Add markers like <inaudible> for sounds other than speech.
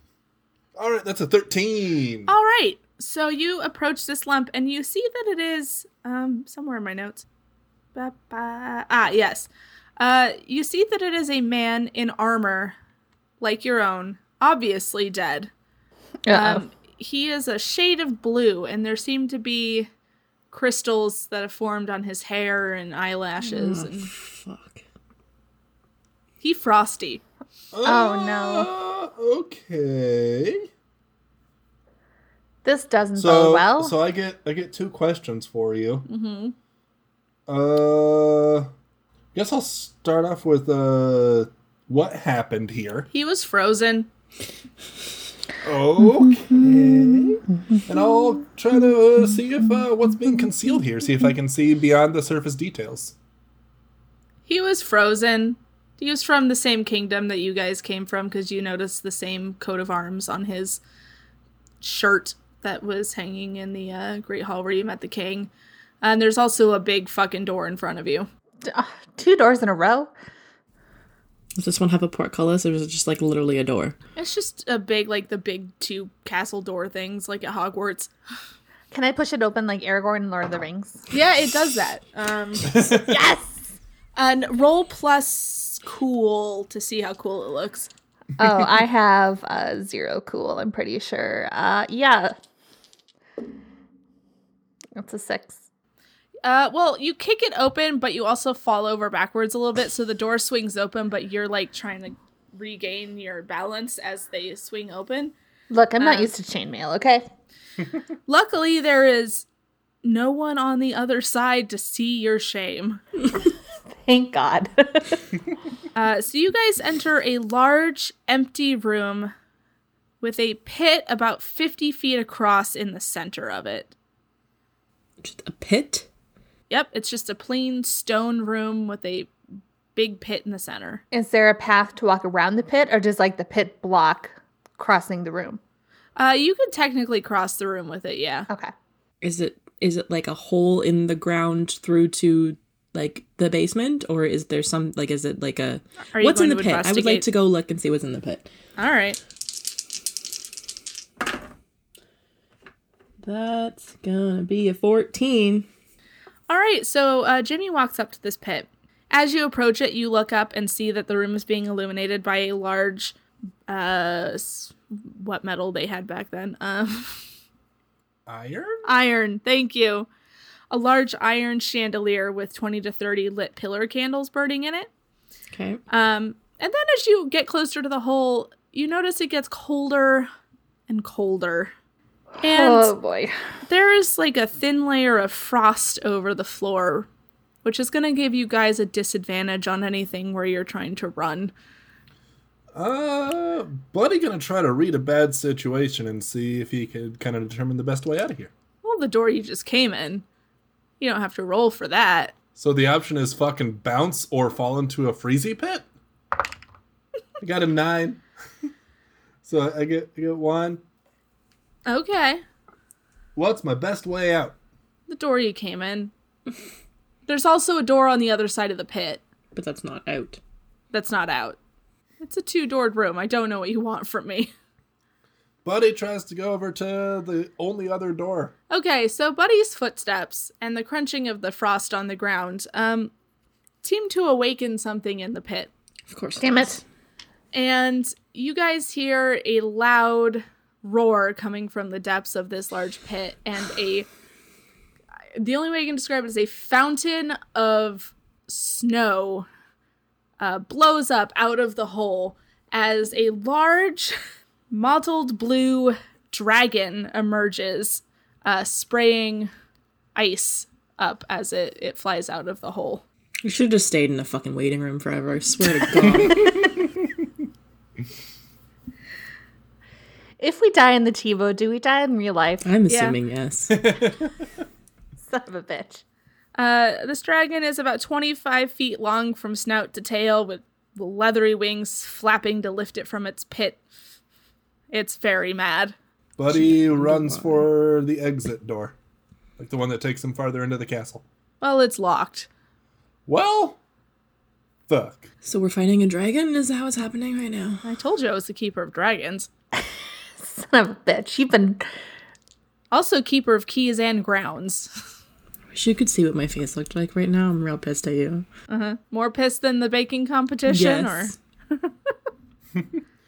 All right, that's a 13. Oh, All right. So you approach this lump and you see that it is um somewhere in my notes. Ba- ba- Ah, yes. Uh you see that it is a man in armor like your own, obviously dead. Um he is a shade of blue and there seem to be crystals that have formed on his hair and eyelashes Oh, and fuck. he frosty. Oh, no. no. Ah, Okay. this doesn't So bode well. Mm-hmm. so I get I get two questions for you. Mhm. Uh guess I'll start off with uh what happened here. He was frozen. Mm-hmm. Okay. and I'll try to uh, see if uh, what's being concealed here, see if I can see beyond the surface details. He was frozen. He was from the same kingdom that you guys came from because you noticed the same coat of arms on his shirt that was hanging in the uh, Great Hall where you met the king. And there's also a big fucking door in front of you. D- uh, two doors in a row. Does this one have a portcullis or is it just like literally a door? It's just a big, like the big two castle door things, like at Hogwarts. Can I push it open like Aragorn in Lord of the <laughs> Rings? Yeah, it does that. Um, Yes. and roll plus cool to see how cool it looks. <laughs> oh, I have uh, zero cool. I'm pretty sure. Uh, yeah, that's a six. Uh, well, you kick it open, but you also fall over backwards a little bit, so the door swings open, but you're like trying to regain your balance as they swing open. Look, I'm not used to chainmail. Okay. Luckily, there is no one on the other side to see your shame. Thank God. <laughs> Uh, so you guys enter a large, empty room with a pit about 50 feet across in the center of it. Just a pit? Yep, it's just a plain stone room with a big pit in the center. Is there a path to walk around the pit, or does like the pit block crossing the room? Uh, you could technically cross the room with it, yeah. Okay. Is it is it like a hole in the ground through to like the basement or is there some like is it like a Are you what's in going the to pit? I would like investigate? to go look and see what's in the pit. All right. That's gonna be a 14. All right, so uh, Jimmy walks up to this pit. As you approach it, you look up and see that the room is being illuminated by a large, uh, s- what metal they had back then? <laughs> Um, Iron? iron. Thank you. A large iron chandelier with 20 to 30 lit pillar candles burning in it. Okay. Um, and then as you get closer to the hole, you notice it gets colder and colder. And oh boy. there is like a thin layer of frost over the floor, which is going to give you guys a disadvantage on anything where you're trying to run. Uh, Buddy gonna try to read a bad situation and see if he could kind of determine the best way out of here. Well, the door you just came in, you don't have to roll for that. So the option is fucking bounce or fall into a freezy pit. I got a nine. so I get I get one. Okay. What's my best way out? The door you came in. <laughs> There's also a door on the other side of the pit But that's not out. that's not out. It's a two doored room. I don't know what you want from me. <laughs> Buddy tries to go over to the only other door. Okay, so Buddy's footsteps and the crunching of the frost on the ground um, seem to awaken something in the pit. Of course. Damn it. And you guys hear a loud roar coming from the depths of this large pit and a the only way I can describe it is a fountain of snow uh, blows up out of the hole as a large <laughs> mottled blue dragon emerges, uh, spraying ice up as it, it flies out of the hole. You should have just stayed in the fucking waiting room forever. I swear to <laughs> God. If we die in the TiVo, do we die in real life? <laughs> I'm assuming yes. Son of a bitch. Uh, this dragon is about 25 feet long from snout to tail, with leathery wings flapping to lift it from its pit. It's very mad. Buddy runs for the exit door, like the one that takes him farther into the castle. Well, it's locked. Well, fuck. So we're fighting a dragon? Is that what's happening right now? I told you I was the keeper of dragons. Son of a bitch. You've been. Also, keeper of keys and grounds. <laughs> Wish you could see what my face looked like right now. I'm real pissed at you. More pissed than the baking competition, Yes.